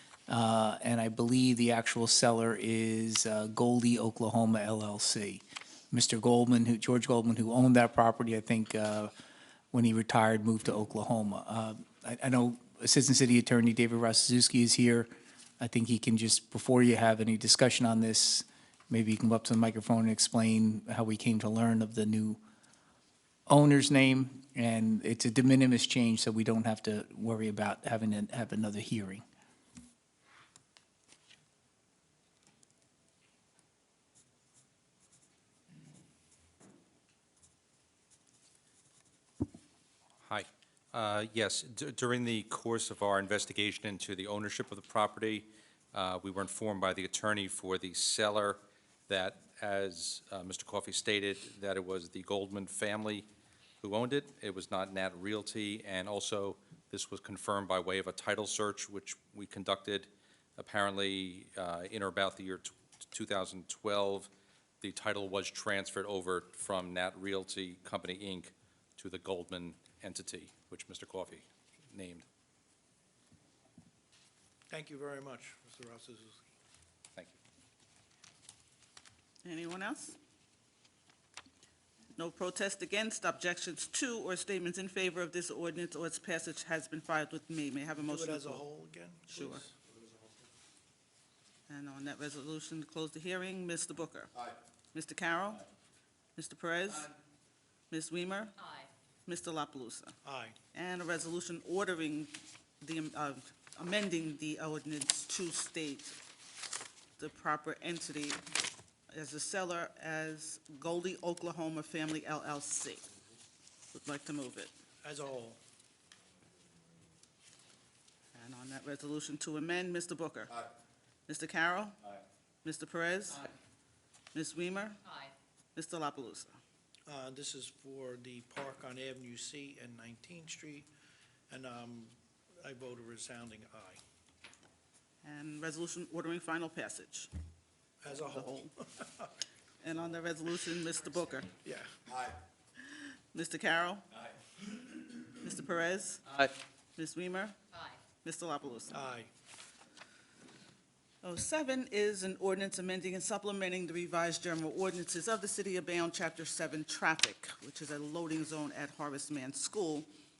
uh, and I believe the actual seller is uh, Goldie Oklahoma LLC. Mr. Goldman, who, George Goldman, who owned that property, I think, uh, when he retired, moved to Oklahoma. Uh, I I know Assistant City Attorney David Rosazuski is here. I think he can just, before you have any discussion on this, maybe you can go up to the microphone and explain how we came to learn of the new owner's name, and it's a de minimis change, so we don't have to worry about having to have another hearing. Hi. Uh, Yes, d- during the course of our investigation into the ownership of the property, uh, we were informed by the attorney for the seller that, as uh, Mr. Coffey stated, that it was the Goldman family who owned it. It was not Nat Realty, and also, this was confirmed by way of a title search, which we conducted apparently uh, in or about the year t- 2012. The title was transferred over from Nat Realty Company, Inc., to the Goldman entity, which Mr. Coffey named. Thank you very much, Mr. Rosazuski. Thank you. Anyone else? No protest against, objections to, or statements in favor of this ordinance or its passage has been filed with me. May I have a Do motion? it to as a close? whole again? Sure. please? And on that resolution, to close the hearing. Mr. Booker? Aye. Mr. Carroll? Mr. Perez? Ms. Weimer? Aye. Mr. La Palusa? Aye. And a resolution ordering the, uh, amending the ordinance to state the proper entity as a seller as Goldie Oklahoma Family LLC. Would like to move it. As a whole. And on that resolution to amend, Mr. Booker? Aye. Mr. Carroll? Aye. Mr. Perez? Aye. Ms. Weimer? Aye. Mr. La Palusa? Uh, This is for the park on Avenue C and 19th Street, and um, I vote a resounding aye. And resolution ordering final passage. As a whole. And on the resolution, Mr. Booker? Yeah. Mr. Carroll? Aye. Mr. Perez? Aye. Ms. Weimer? Aye. Mr. La Palusa? Aye. Oh, seven is an ordinance amending and supplementing the revised general ordinances of the City of Bayonne, Chapter Seven, Traffic, which is a loading zone at Harvest Man School,